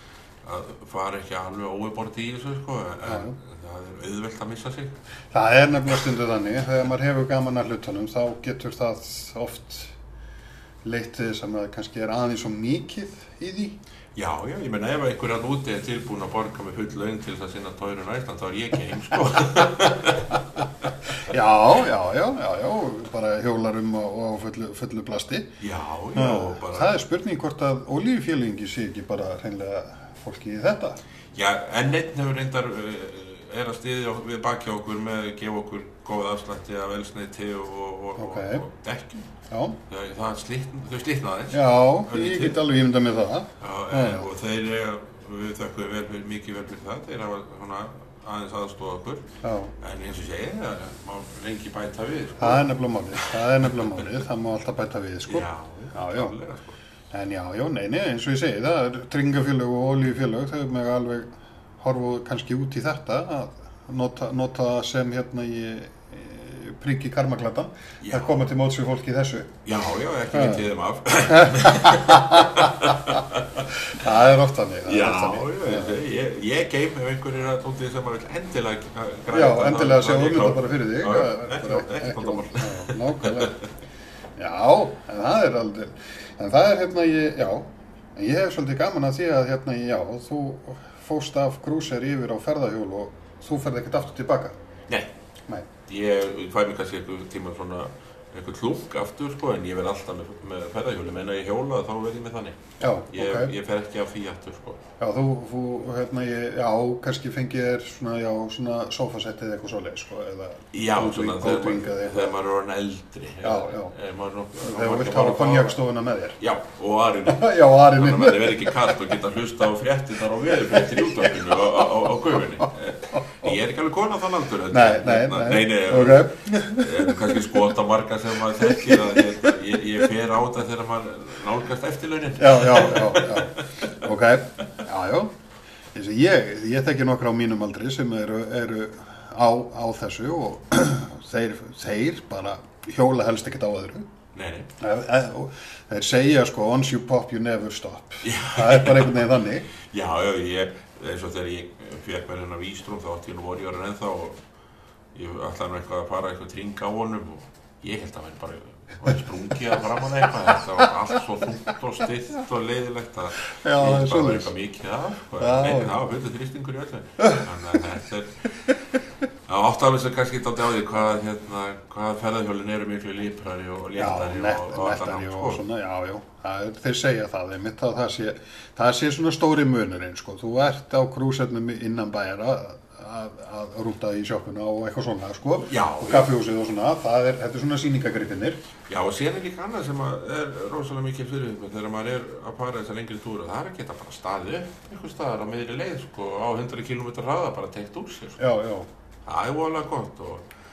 að fara ekki alveg óuborti í þessu, sko, en Já, já. það er auðvelt að missa sig. Það er nefnilega stundu þannig, þegar maður hefur gaman að hlutunum, þá getur það oft leitt til þess að maður kannski er aðeins og mikið í því. Já, já, ég meina ef einhver hann úti er tilbúin að borga með full laun til þess að sinna tórun á Ísland, þá er ég geim, sko. Já, já, já, já, já, bara hjólarum og, og fullu, fullu plasti. Já, já, og bara... Það er spurning hvort að olífjölingi sé ekki bara hreinlega fólki í þetta. Já, en einn hefur reyndar eh, er að styðja ok- við baki okkur með að gefa okkur góð afslætti af elsneiti og, og, og, Ok. og, og dekkjum. Já. Það, það slitn, þau slitna aðeins. Já, ég get alveg ímynda með það. Já, Já, en, já. og þeir eiga, við þökkum vel, fyrir- mikið vel fyrir það, þeir hafa svona aðeins aðstofa okkur. Já. En eins og segi, það má lengi bæta við, sko. Það er nefnilega málið, það er nefnilega málið, það má alltaf bæta við, sko. Já, Já, já. klárlega, sko. En já, já, nei, nei, eins og ég segi, það er tryggingafélög og olíufélög, þau með alveg horfa kannski út í þetta að nota, nota það sem hérna í e, priggi karmaglatan, Já. að koma til móts við fólki í þessu. Já, já, ekki Já. vitið þeim af. Það er oft þannig, það Já, er oft já, þannig. ég, ég, ég geim ef einhver er að tóti sem að vil endilega græða. Já, það, endilega þá- sjá þá er ég ummynda klár. bara fyrir þig. Eh. Já, það er ekki- bara ekki vandamál. Já, Nákvæmlega. Já, en það er aldrei, en það er hérna ég, já, en ég hef svolítið gaman að því að hérna ég, já, þú fóst af grúsir yfir á ferðahjól og þú ferð ekkert aftur tilbaka. Nei, Nei, ég fæ mér kannski einhver tíma svona einhver klúk aftur sko en ég verð alltaf með, með ferðahjóli menn að ég hjóla þá verð ég með þannig já, ég, ok, ég fer ekki af því aftur sko já, þú, þú, hérna ég, já, kannski fengið þér svona, já, svona sofasettið eða eitthvað svoleið, sko, eða Já, Goldwing- svona þegar, Goldwing maður- eða eitthvað, þegar maður er orðin eldri Já, já. Ef maður er nokkuð- þegar þú maður vilt bara hafa fá- konjakstofuna með þér. Já, og aðrinu Já, Arinn, Þannig að það verði ekki kallt og geta hlusta á fréttinnar og veðurfréttir í útvarpinu á, á, á, á gufinni. Ég er ekki alveg kona þann aldur. en- nei, nei, hérna, nei, nei, nei ok, en kannski skota marga sem maður þekkir að ég, ég, ég fer á þetta þegar maður nálgast eftirlaunin. já, já, já, já, ok, já, já. Þessi, Ég, ég þekki nokkra á mínum aldri sem eru, eru á, á þessu og þeir, þeir bara hjóla helst ekkert á öðru. Nei, nei. Ef- ef- og Þeir segja sko, once you pop you never stop. Það er bara einhvern veginn þannig. Já, já, ég, eins og þegar ég fekk mér hennar vístrúm þá átti ég nú orðjórin ennþá og ég ætlaði nú eitthvað að fara eitthvað tring á honum og ég held að hann væri bara og það sprungi að framan eitthvað þetta var allt svo þungt og stillt og leiðilegt að Já, það er það var svoleiðis. eitthvað mikið af sko. Já, Nei, já. það var fyrir þrýstingur í öllu þannig að þetta er það átt af þess að kannski þetta á því hvað, hérna, hvað ferðahjólin eru miklu líprari og Já, léttari net- og, og allan nettari hátt og sko. svona, já, já, það er, þeir segja það, einmitt að það sé, það sé svona stóri munurinn, sko, þú ert á krúsernum innan bæjar að, að, að rúta í sjoppuna og eitthvað svona, sko, Já, og já. kaffjósið og svona, það er, þetta er svona sýningagrifinir, Já, og síðan er líka annað sem að er rosalega mikið fyrir ykkur þegar maður er að para þessar lengri túra það er að geta bara staðið upp einhver staðar á meðri leið sko, á 100 km hraða bara teikt úr sér sko. já, já, það er voðalega gott og